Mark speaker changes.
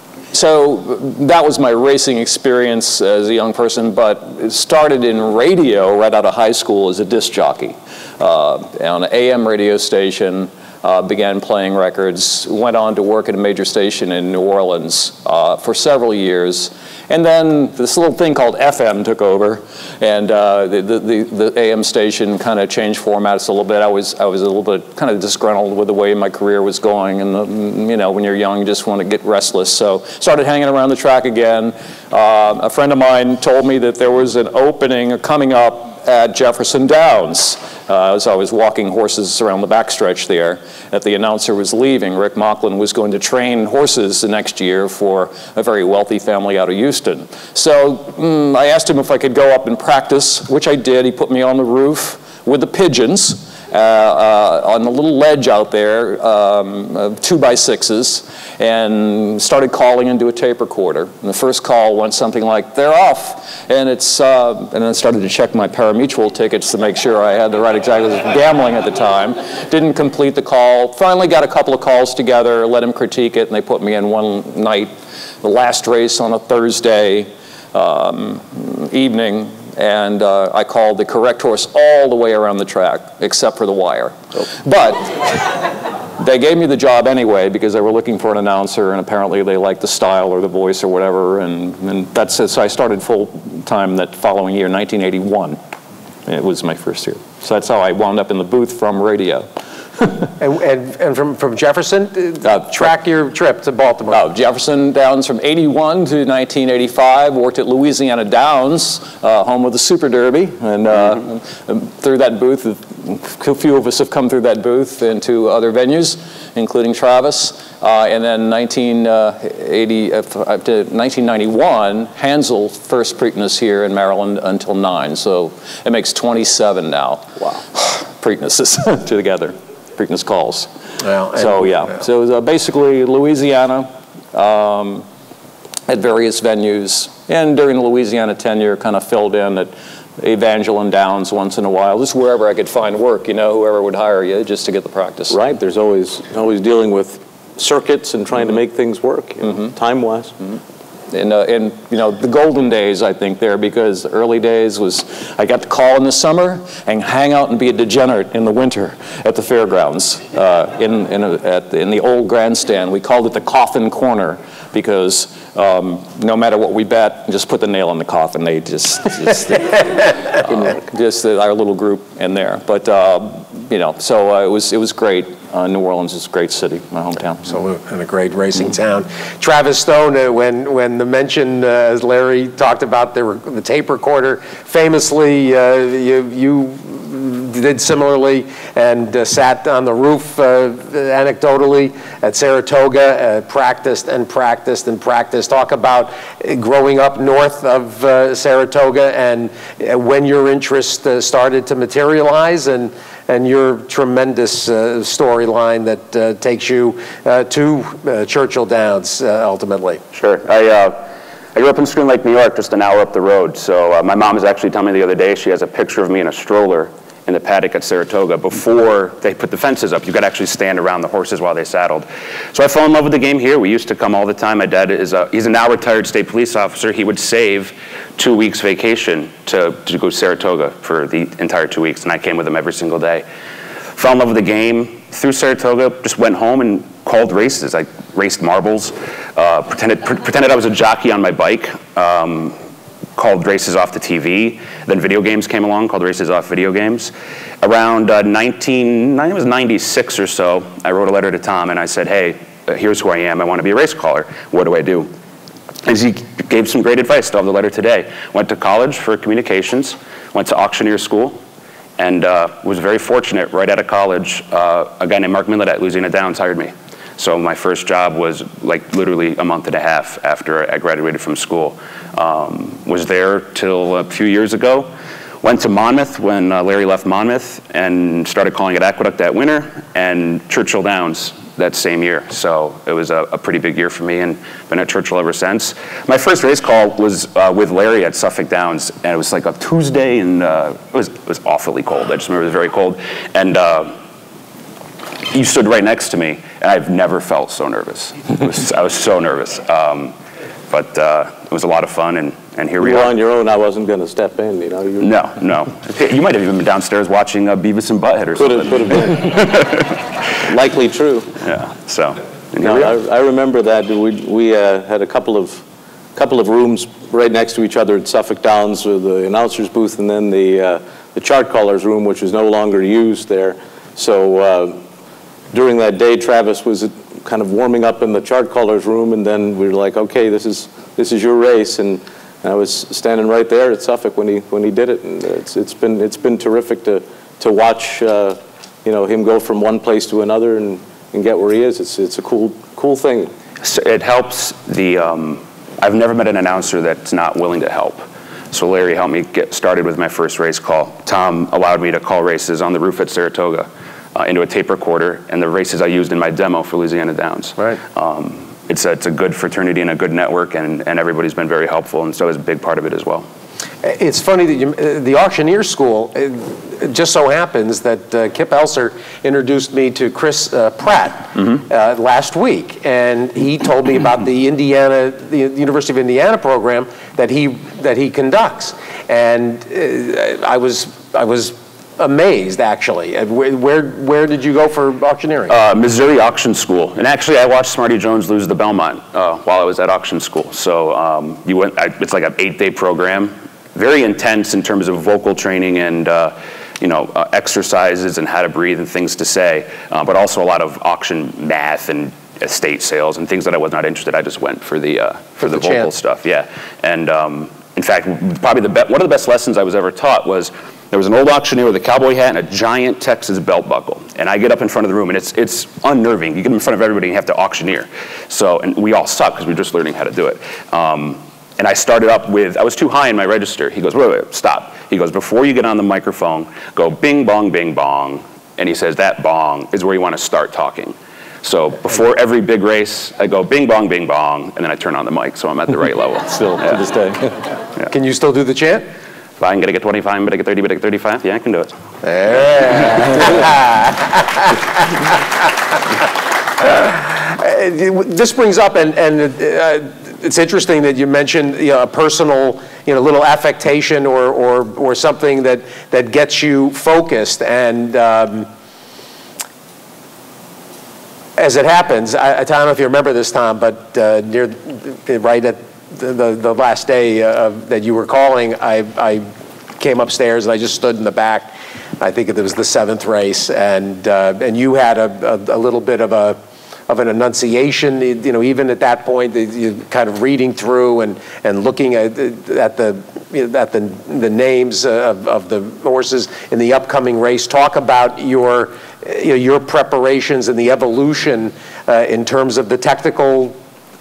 Speaker 1: so that was my racing experience as a young person, but it started in radio right out of high school as a disc jockey uh, on an AM radio station. Uh, began playing records, went on to work at a major station in New Orleans uh, for several years. And then this little thing called FM took over, and uh, the, the, the, AM station kind of changed formats a little bit. I was, I was a little bit kind of disgruntled with the way my career was going, and the, you know, when you're young, you just want to get restless. So started hanging around the track again. Uh, a friend of mine told me that there was an opening coming up at Jefferson Downs uh, as I was walking horses around the backstretch there, that the announcer was leaving. Rick Mocklin was going to train horses the next year for a very wealthy family out of Houston. So mm, I asked him if I could go up and practice, which I did. He put me on the roof with the pigeons. Uh, uh, on the little ledge out there, um, two by sixes, and started calling into a tape recorder. And the first call went something like, they're off. And it's, uh, and then I started to check my pari-mutuel tickets to make sure I had the right exact, I was gambling at the time. Didn't complete the call. Finally got a couple of calls together, let him critique it, and they put me in one night, the last race on a Thursday um, evening, and uh, I called the correct horse all the way around the track, except for the wire. But they gave me the job anyway because they were looking for an announcer, and apparently they liked the style or the voice or whatever, and, and that's it. So I started full time that following year, 1981. It was my first year. So that's how I wound up in the booth from radio.
Speaker 2: And, and, and from, from Jefferson, uh, track your trip to Baltimore.
Speaker 1: Oh, Jefferson Downs from 81 to 1985, worked at Louisiana Downs, uh, home of the Super Derby, and uh, through that booth, a few of us have come through that booth into other venues, including Travis. Uh, and then 1980, uh, to 1991, Hansel first Preakness here in Maryland until 9, so it makes 27 now.
Speaker 3: Wow.
Speaker 1: Preaknesses together. Preakness calls.
Speaker 2: Well, and-
Speaker 1: so yeah, so it was, uh, basically Louisiana um, at various venues, and during the Louisiana tenure, kind of filled in at Evangeline Downs once in a while, just wherever I could find work. You know, whoever would hire you just to get the practice.
Speaker 3: Right, there's always, always dealing with circuits and trying to make things work, you know, time-wise.
Speaker 1: And, uh, and you know the golden days I think there because the early days was I got to call in the summer and hang out and be a degenerate in the winter at the fairgrounds uh, in in, a, at the, in the old grandstand. We called it the coffin corner because um, no matter what we bet just put the nail in the coffin. They just just, uh, just uh, our little group in there. But uh, you know so uh, it was it was great uh, New Orleans is a great city my hometown
Speaker 2: and a great racing town. Travis Stone, uh, when when the mention, uh, as Larry talked about the, the tape recorder, famously uh, you you did similarly and uh, sat on the roof uh, anecdotally at Saratoga, uh, practiced and practiced and practiced. Talk about growing up north of uh, Saratoga and uh, when your interest started to materialize and and your tremendous uh, storyline that uh, takes you uh, to uh, Churchill Downs uh, ultimately.
Speaker 4: Sure. I, uh, I grew up in Schroon Lake, New York, just an hour up the road. So my mom was actually telling me the other day she has a picture of me in a stroller in the paddock at Saratoga before they put the fences up. You could actually stand around the horses while they saddled. So I fell in love with the game here. We used to come all the time. My dad is a, he's a now retired state police officer. He would save two weeks vacation to, to go to Saratoga for the entire two weeks, and I came with him every single day. Fell in love with the game through Saratoga, just went home and called races. I raced marbles, uh, pretended, pre- pretended I was a jockey on my bike. Um, called races off the TV. Then video games came along, called races off video games. Around uh, 19, it was 96 or so, I wrote a letter to Tom and I said, hey, uh, here's who I am. I want to be a race caller. What do I do? And he gave some great advice. Still have the letter today. Went to college for communications, went to auctioneer school, and uh, was very fortunate right out of college. Uh, a guy named Mark Millett at Louisiana Downs hired me. So my first job was like literally a month and a half after I graduated from school. Um, was there till a few years ago. Went to Monmouth when uh, Larry left Monmouth and started calling it Aqueduct that winter and Churchill Downs that same year. So it was a, a pretty big year for me and been at Churchill ever since. My first race call was uh, with Larry at Suffolk Downs and it was like a Tuesday and uh, it, was, it was awfully cold. I just remember it was very cold. And uh, you stood right next to me, and I've never felt so nervous. Was, I was so nervous. Um, but uh, it was a lot of fun, and, and here
Speaker 3: You
Speaker 4: we
Speaker 3: were
Speaker 4: are.
Speaker 3: on your own. I wasn't going to step in, you know. You
Speaker 4: No, no. You might have even been downstairs watching uh, Beavis and Butthead or
Speaker 3: could
Speaker 4: something.
Speaker 3: have, could have been. Likely true.
Speaker 4: Yeah. So.
Speaker 3: No,
Speaker 4: we are.
Speaker 3: I, I remember that. We, we uh, had a couple of, couple of rooms right next to each other at Suffolk Downs with the announcer's booth and then the, uh, the chart callers room, which was no longer used there. So uh, during that day, Travis was kind of warming up in the chart callers room, and then we were like, okay, this is, this is your race. And I was standing right there at Suffolk when he, when he did it, and it's, it's, been, it's been terrific to, to watch uh, you know, him go from one place to another and, and get where he is. It's, it's a cool, cool thing.
Speaker 4: So it helps the, um, I've never met an announcer that's not willing to help. So Larry helped me get started with my first race call. Tom allowed me to call races on the roof at Saratoga uh, into a tape recorder, and the races I used in my demo for Louisiana Downs.
Speaker 2: Right.
Speaker 4: Um, it's, a, it's a good fraternity and a good network, and, and everybody's been very helpful, and so is a big part of it as well.
Speaker 2: It's funny that you, uh, the auctioneer school, uh, it just so happens that uh, Kip Elser introduced me to Chris uh, Pratt uh, last week, and he told me about the Indiana, the University of Indiana program that he that he conducts, and uh, I was I was amazed actually. Where where, where did you go for auctioneering?
Speaker 4: Uh, Missouri Auction School, and actually I watched Smarty Jones lose the Belmont uh, while I was at auction school. So um, you went, I, it's like an eight-day program, very intense in terms of vocal training and uh, you know uh, exercises and how to breathe and things to say, uh, but also a lot of auction math and estate sales and things that I was not interested. I just went for the uh, for, the,
Speaker 2: the
Speaker 4: vocal stuff, yeah. And um, in fact, probably the one of the best lessons I was ever taught was there was an old auctioneer with a cowboy hat and a giant Texas belt buckle. And I get up in front of the room, and it's it's unnerving. You get in front of everybody and you have to auctioneer. So, and we all suck because we're just learning how to do it. Um, and I started up with, I was too high in my register. He goes, wait, wait, stop. He goes, before you get on the microphone, go bing, bong, bing, bong. And he says, that bong is where you want to start talking. So before every big race, I go bing, bong, bing, bong, and then I turn on the mic, so I'm at the right level.
Speaker 3: Still
Speaker 4: Yeah.
Speaker 3: to this day.
Speaker 2: Can you still do the chant?
Speaker 4: If I can get a 25, but I get 30, but I get 35, yeah, I can do it.
Speaker 2: Uh, This brings up, and, and uh, it's interesting that you mentioned you know, a personal, you know, little affectation or, or, or something that, that gets you focused. And um, as it happens, I, I don't know if you remember this, Tom, but uh, near, right at the, the, last day uh, that you were calling, I, I came upstairs and I just stood in the back. I think it was the seventh race, and uh, and you had a, a, a little bit of a of an enunciation. You know, even at that point, you kind of reading through and and looking at at the at the the names of, of the horses in the upcoming race. Talk about your you know, your preparations and the evolution uh, in terms of the technical